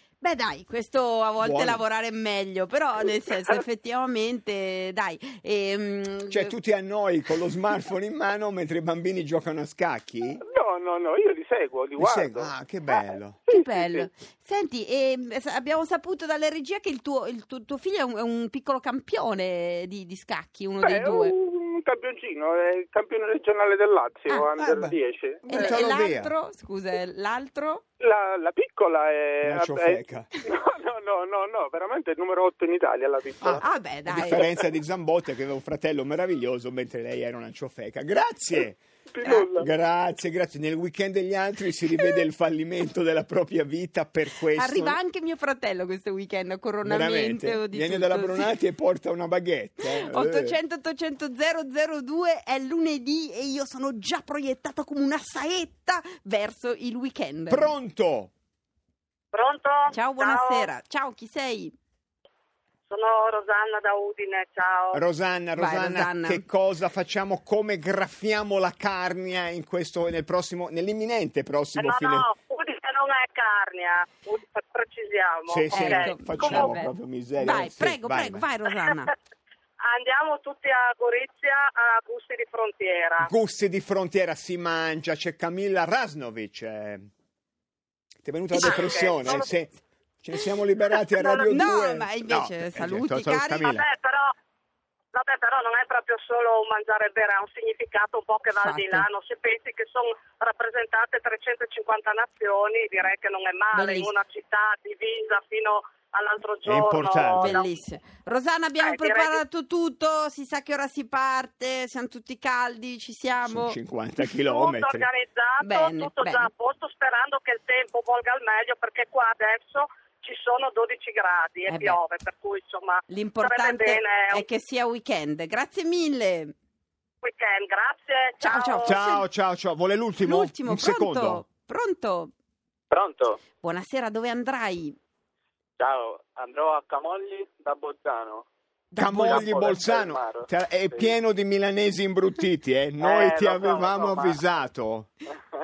Beh dai, questo a volte Buono. lavorare è meglio, però nel senso effettivamente dai. ehm, Cioè tu ti annoi con lo smartphone in mano mentre i bambini giocano a scacchi? No, no, no, io li seguo, li Mi guardo. segui? Ah, che bello. Che Sì, bello. sì, Senti, ehm, sa- abbiamo saputo dalle regie che il tuo, il tuo- tuo figlio è un, è un piccolo campione di, di scacchi, uno Beh, dei è due. un campioncino, è il campione regionale del Lazio, Ah, under vabbè. 10. E, Eh, e l'altro, scusa, l'altro? La, la piccola è... È- ciofeca. No, no, no, no, veramente è il numero 8 in Italia la piccola. Ah, beh, A dai. differenza di Zambotti che aveva un fratello meraviglioso mentre lei era una ciofeca. Grazie. Grazie, grazie. Nel weekend degli altri si rivede il fallimento della propria vita per questo. Arriva anche mio fratello questo weekend a coronamento Viene tutto, dalla sì. Brunati e porta una baguette. eh. 800 800 002 è lunedì e io sono già proiettata come una saetta verso il weekend. Pronto? Pronto? Ciao, buonasera. Ciao, chi sei? Sono Rosanna da Udine, ciao. Rosanna, Vai, Rosanna, Rosanna. che cosa facciamo? Come graffiamo la carnia in questo, nel prossimo, nell'imminente Eh, prossimo no, fine? no, Udine non è carnia, Udine, per- precisiamo. Sì, sì? Ecco, facciamo vabbè. proprio miseria. Vai, Sì, prego, vai, prego, vai. vai Rosanna. Andiamo tutti a Gorizia, a Gusti di Frontiera. Gusti di frontiera si mangia, c'è Camilla Rasnovic. eh. Ti è venuta la Ah, depressione? ok. Se ce ne siamo liberati a No, Radio no, 2. ma invece eh, saluti, saluti cari. Vabbè, però, vabbè, però non è proprio solo un mangiare e bere, ha un significato un po' che va al di là. Infatti. Non si pensi che sono rappresentate 350 nazioni, direi che non è male Bellissimo. in una città divisa fino all'altro giorno. Bellissimo. Rosanna, abbiamo Eh, direi preparato tutto, si sa che ora si parte, siamo tutti caldi, ci siamo. Sono 50 Tutto chilometri. organizzato, Bene, tutto bene. già a posto, sperando che il tempo volga al meglio, perché qua adesso ci sono 12 gradi e Eh piove, per cui insomma L'importante bene è che sia weekend. Grazie mille. weekend. Grazie, Ciao, ciao. Ciao, ciao, ciao. Vuole l'ultimo? L'ultimo, Un pronto? secondo. Pronto? Pronto? Buonasera, dove andrai? Ciao, andrò a Camogli da Bolzano. Camogli Bolzano. Te- è Sì. pieno di milanesi imbruttiti, eh? Noi Eh, ti so, avevamo so, ma- avvisato.